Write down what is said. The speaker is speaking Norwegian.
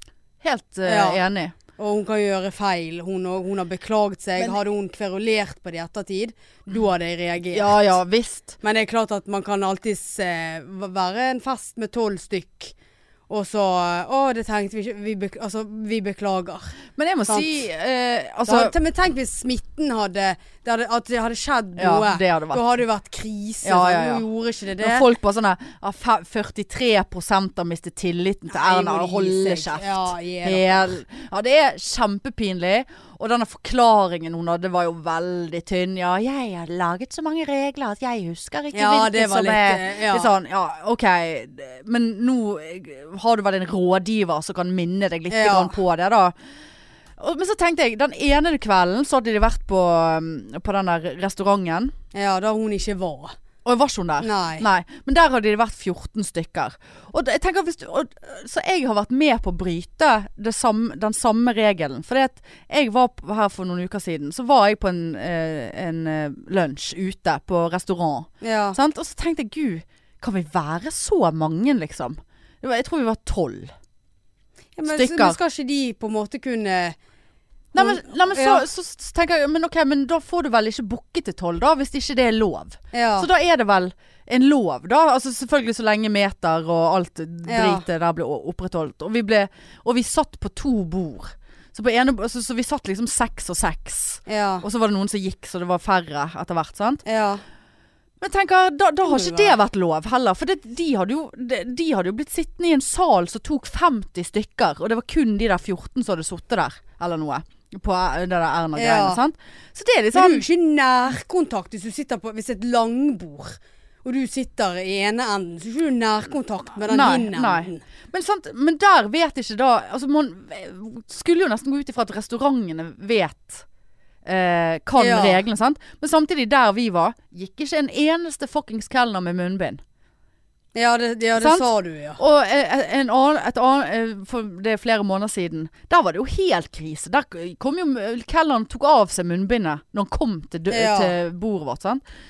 Helt eh, Ja. enig. Og hun kan gjøre feil. Hun, og, hun har beklaget seg. Men- hadde hun kverulert på det i ettertid, da hadde jeg reagert. Ja ja visst. Men det er klart at man kan alltids eh, v- være en fest med tolv stykk. Og så Å, det tenkte vi ikke vi bek Altså, vi beklager. Men jeg må Sant. si eh, Altså, Altså men tenk hvis smitten hadde, det hadde At det hadde skjedd Ja, noe. det hadde vært. Da hadde det vært krise. Ja, sant? ja, ja. Nå gjorde ikke det det. når folk bare sånn her, ja, fe- 43 har mistet tilliten til Nei, Erna må og de gi holder seg. kjeft. Ja, gi da. Hel. Ja, det er kjempepinlig. Og denne forklaringen hun hadde var jo veldig tynn. Ja, jeg har laget så mange regler at jeg husker ikke ja, hvilke det var som litt er eh, ja. Litt sånn, ja ok, men nå eh, har du vel en rådgiver som kan minne deg litt Ja. grann på det, da. Og, men så tenkte jeg, den ene kvelden så hadde de vært på, um, på den der restauranten. ja, da hun ikke var. Og var ikke hun der? Nei. Men der hadde de vært 14 stykker. Og da- jeg tenker, hvis du, og, så jeg har vært med på å bryte det samme, den samme regelen. For at jeg var p- her for noen uker siden, så var jeg på en, eh, en eh, lunsj ute på restaurant. Ja. Sant? Og så tenkte jeg, gud, kan vi være så mange, liksom? Det var- Jeg tror vi var tolv. Ja, men, stykker. men skal ikke de på en måte kunne Nei, men, nei, men så, Ja. så, så tenker jeg, men ok, men da får du vel ikke booke til tolv, da, hvis ikke det er lov. Ja. Så da er det vel en lov, da. Altså selvfølgelig så lenge meter og alt dritet der ble o- opprettholdt. Og vi, ble, og vi satt på to bord. Så, på ene, så, så vi satt liksom seks og seks. ja. Og så var det noen som gikk, så det var færre etter hvert, sant. Ja. Men jeg tenker, da, da har Det må ikke jo det vært lov heller. For det, de, hadde jo, de, de hadde jo blitt sittende i en sal som tok 50 stykker, og det var kun de der 14 som hadde sittet der, eller noe. På eh, det der Erna-greiene. Ja. sant? Så det er litt Men du sånn er jo ikke nærkontakt hvis du sitter på hvis et langbord. Og du sitter i ene enden, så er ikke du nærkontakt med den Nei, ene nei. enden. men, sant, men der vet ikke da altså Man eh, skulle jo nesten gå ut ifra at restaurantene vet eh, kan Ja. reglene, sant. Men samtidig, der vi var, gikk ikke en eneste fuckings kelner med munnbind. Ja, det, ja, det Sant? sa du, ja. Og eh, en annen, et annet, eh, for det er flere måneder siden, der var det jo helt krise. Der kom jo Kellan tok av seg munnbindet når han kom til, dø- Ja. til bordet vårt. Sant?